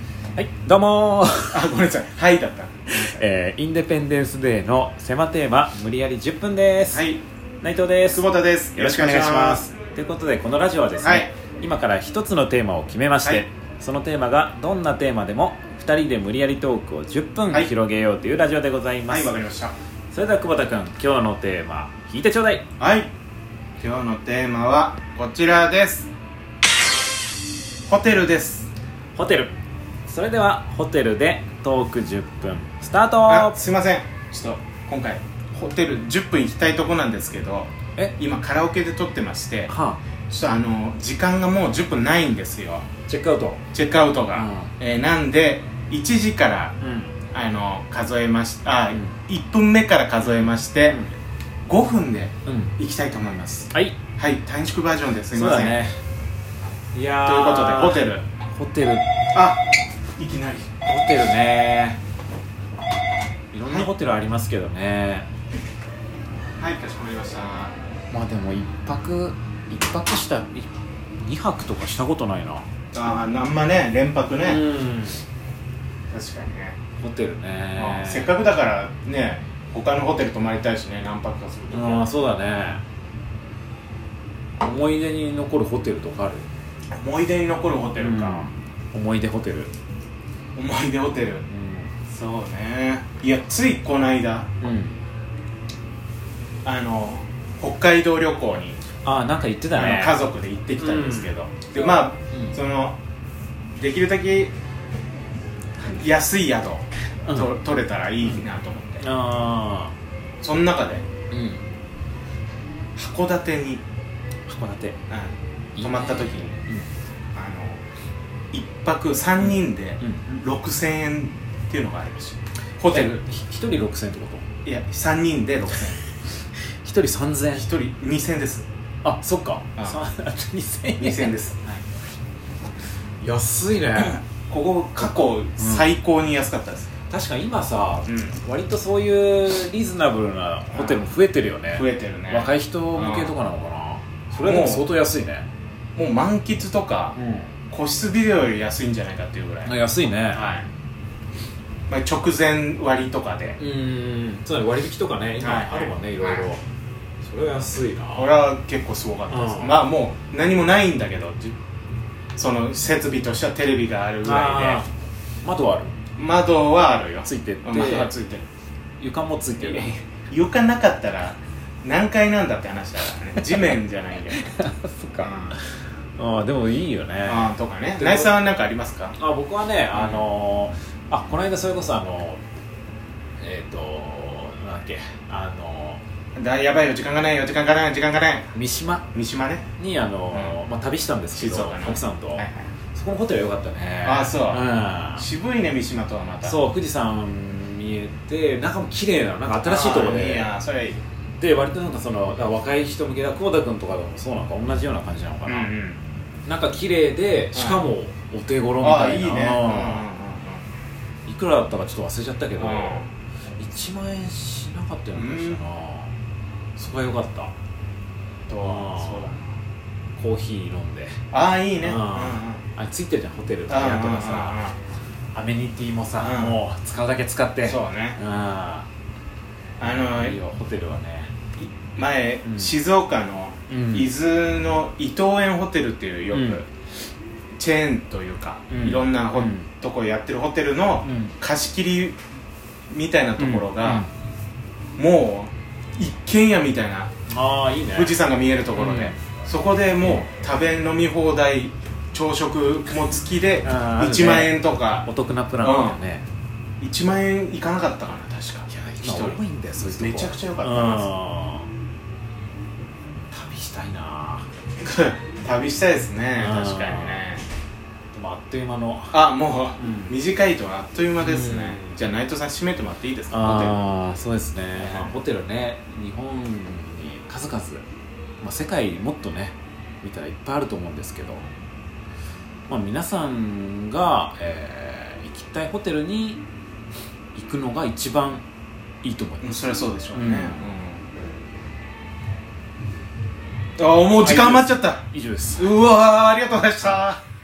はい、どうもー、 ごめんなさいはいだったごめんなさいえーインデペンデンスデーの狭テーマ無理やり10分です、はい内藤です久保田ですよろしくお願いしますということでこのラジオはですね、はい今から一つのテーマを決めまして、はいそのテーマがどんなテーマでも2人で無理やりトークを10分はい広げようというラジオでございまはいす、わかりましたそれでは久保田君今日のテーマ聞いてちょうだいはい今日のテーマはこちらですホテルですホテルそれではホテルでトーク10分スターあトすいませんちょっと今回ホテル10分行きたいとこなんですけどえ今カラオケで撮ってましてはあちょっとあの時間がもう10分ないんですよチェックアウトチェックアウトが、うんえーなんで1時からうんあの数えましあ、うん1分目から数えまして、5分でうん行きたいと思いますはいはい短縮バージョンですいそうませだん、ねいやということでホテルホテルホテルあいきなりホテルねいろんはないホテルありますけどね、はいかしこまりましたまあでも一泊一泊したい二泊とかしたことないな、あーあんまね連泊ね、うん確かにね、ホテルねまあせっかくだからね他のホテル泊まりたいしね何泊かするときうんはそうだね思い出に残るホテルとかある思い出に残るホテルか、うん思い出ホテル思い出ホテルうそうねいやついこの間ん、うん、あの北海道旅行にああなんか言ってたあねの家族で行ってきたんですけど、んでまあ、うんそのできるだけ安い宿、うんと取れたらいいなと思って、あその中であうん函館に、函館うんいいね泊まった時にあの一泊3人でうん、うん6000円っていうのがありましたホテルえひ一人6000円ってこといや3人で6000 一人3000円1円人2000円 ですあそっかあさ2000 2000円です、安いねここ過去最高に安かったです、 確かに今さうん割とそういうリーズナブルなホテルも増えてるよね増えてるね若い人向けとかなのかなそれはでも相当安いねもう満喫とか個室ビデオより安いんじゃないかっていうぐらい、あ安いねはいまあ、直前割とかでうんそうだね割引とかねはい今あるもんねいろいはろそれは安いなこれは結構すごかったです、うんまあもう何もないんだけどじその設備としてはテレビがあるぐらあー窓はあるいで窓はあるよついてって窓はついてる床もついてる床なかったら何階なんだって話だから ね地面じゃないけど そっあーでもいいよねあとかねでも内さんは何かありますかあ僕はね、あのーあこの間それこそあのーえっ、となんだっけあのだやばいよ時間がないよ時間がない時間がないー三島三島ねにあのーまあ、旅したんですけ静ど岡ね奥さんと、はいはいそこのホテルは良かったねあーそうん渋いね三島とはまたうそう富士山見えて中も綺麗なのなんか新しいところいいでやそれはいいで割となんかそのだから若い人向けだ久保田君とかでもそうなんか同じような感じなのかうんうな、んなんか綺麗でしかもお手頃みたいな、あいいねいくらだったかちょっと忘れちゃったけうんど、うんうん1万円しなかったような気がしたな、そこは良かったとあーそうだコーヒー飲んでああいいねうんうんうんあれついてるじゃんホテルの部あ屋とかさアメニティもさ、うんもう使うだけ使ってそうねああのいいよホテルはね前うん静岡のうん伊豆の伊東園ホテルっていうようくんチェーンというかうんいろんなほうんとこやってるホテルのん貸し切りみたいなところうんがもう一軒家みたいなああいいね富士山が見えるところうでんそこでもう食べ飲み放題朝食も付きであーあるね1万円とかお得なプランだよね、 1万円いかなかったかな確か一今人多いんだよそういうとこめちゃくちゃ良かったうん旅したいな 旅したいですねうん確かにねでもあっという間のあもうんう短いとあっという間ですねうんじゃあ内藤さん閉めてもらっていいですかホテルああそうですね、まあはいホテルね日本に数々、まあ、世界もっとね見たらいっぱいあると思うんですけど、まあ、皆さんが、えー行きたいホテルに行くのが一番いいと思いうんます、そりゃそうでしょうねうんうんあもう時間余っちゃった以上ですうわーありがとうございました